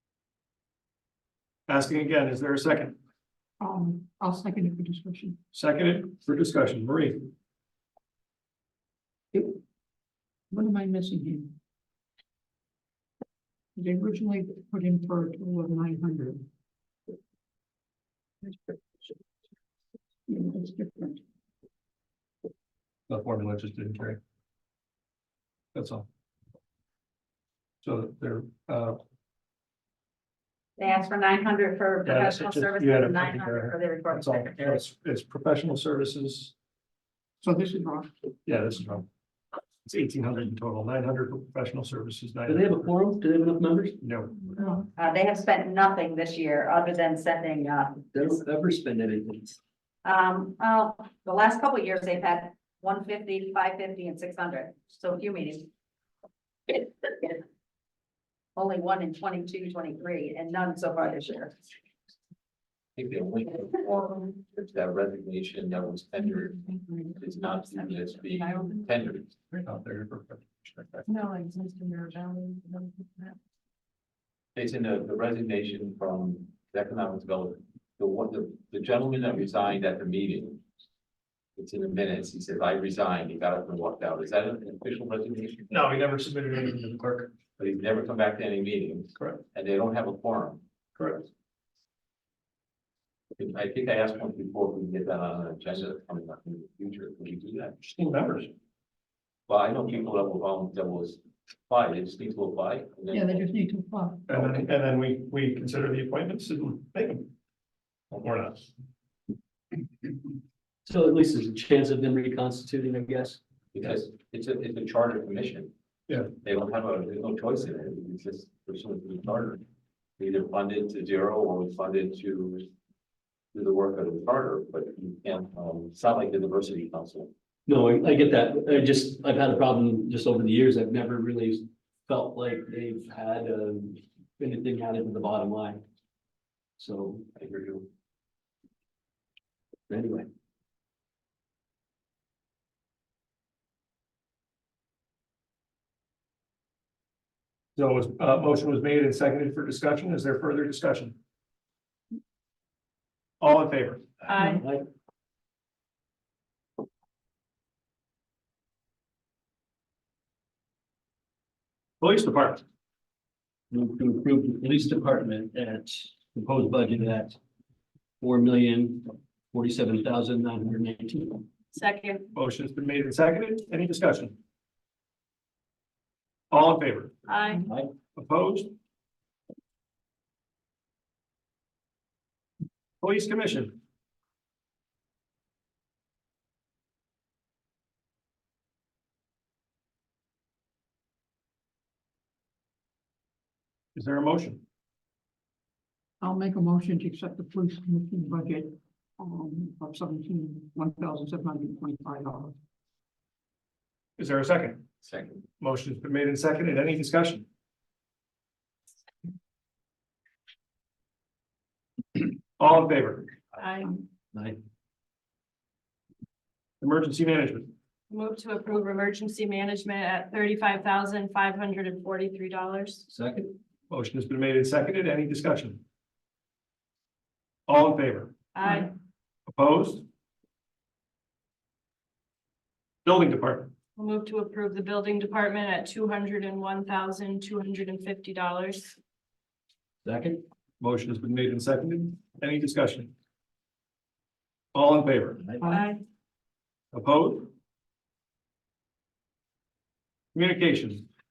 Asking again, is there a second? Um, I'll second it for discussion. Seconded for discussion, Marie? It- What am I missing here? They originally put in for a total of nine hundred. Yeah, it's different. The formula just didn't carry. That's all. So they're, uh, They asked for nine hundred for Yeah, it's professional just- you services, had it and put nine together. hundred for the recording that's all, secretary. it's, it's professional services, So this is wrong. yeah, this is wrong. It's eighteen hundred in total, nine hundred for professional services. Do they have a quorum? Do they have enough members? No, No, Uh, they have spent nothing this year other than sending, uh, They don't ever spend anything. um, well, the last couple of years, they've had 150, 550, and six hundred, so a few meetings. Only one in 22, 23, and none so far this year. I think the only form of that resignation that was tendered is not seen as being tendered. they're not there. for- like Mr. Mirabelli. It's in the the resignation from the economic development. The one, the, the gentleman that resigned at the meeting. It's in the minutes. He says, I resigned. He got up and walked out. Is that an official resignation? No, he never submitted anything to the clerk. But he's never come back to any meetings. Correct. And they don't have a forum. Correct. I think I asked once before, if we can get that on an agenda coming up in the future. Can we do that? Still members. Well, I know people that will, volun- that will apply. They just need to apply. and then- Yeah, they just need to uh, apply. And then, and then we, we consider the appointments and make them. Or not. So at least there's a chance of them reconstituting, I guess. Because it's a, it's a charter commission. Yeah. They don't have a, there's no choice in it, it's just pursuant to the charter. Either funded to zero or funded to do the work of the charter, but you can't, um, it's not like the diversity council. No, I, I get that. I just, I've had a problem just over the years. I've never really felt like they've had, um, anything added to the bottom line. So I hear you. anyway, So it was, uh, motion was made and seconded for discussion. Is there further discussion? All in favor? Aye. I, Police Department, Move to approve the police department at proposed budget at four million, forty-seven thousand, nine hundred and eighteen. Second, motion's been made and seconded. Any discussion? All in favor? aye. Aye. Opposed? Police Commission, is there a motion? I'll make a motion to accept the police commission budget um of seventeen, one thousand seven hundred and twenty-five dollars. Is there a second? Second, Motion's been made and seconded. Any discussion? All in favor? Aye. Aye. Emergency Management, Move to approve emergency management at thirty-five thousand five hundred and forty-three dollars. Second, motion has been made and seconded. Any discussion? All in favor? Aye. Opposed? Building Department, Move to approve the building department at two hundred and one thousand two hundred and fifty dollars. second, motion has been made and seconded. Any discussion? All in favor? Aye. Opposed? Communications,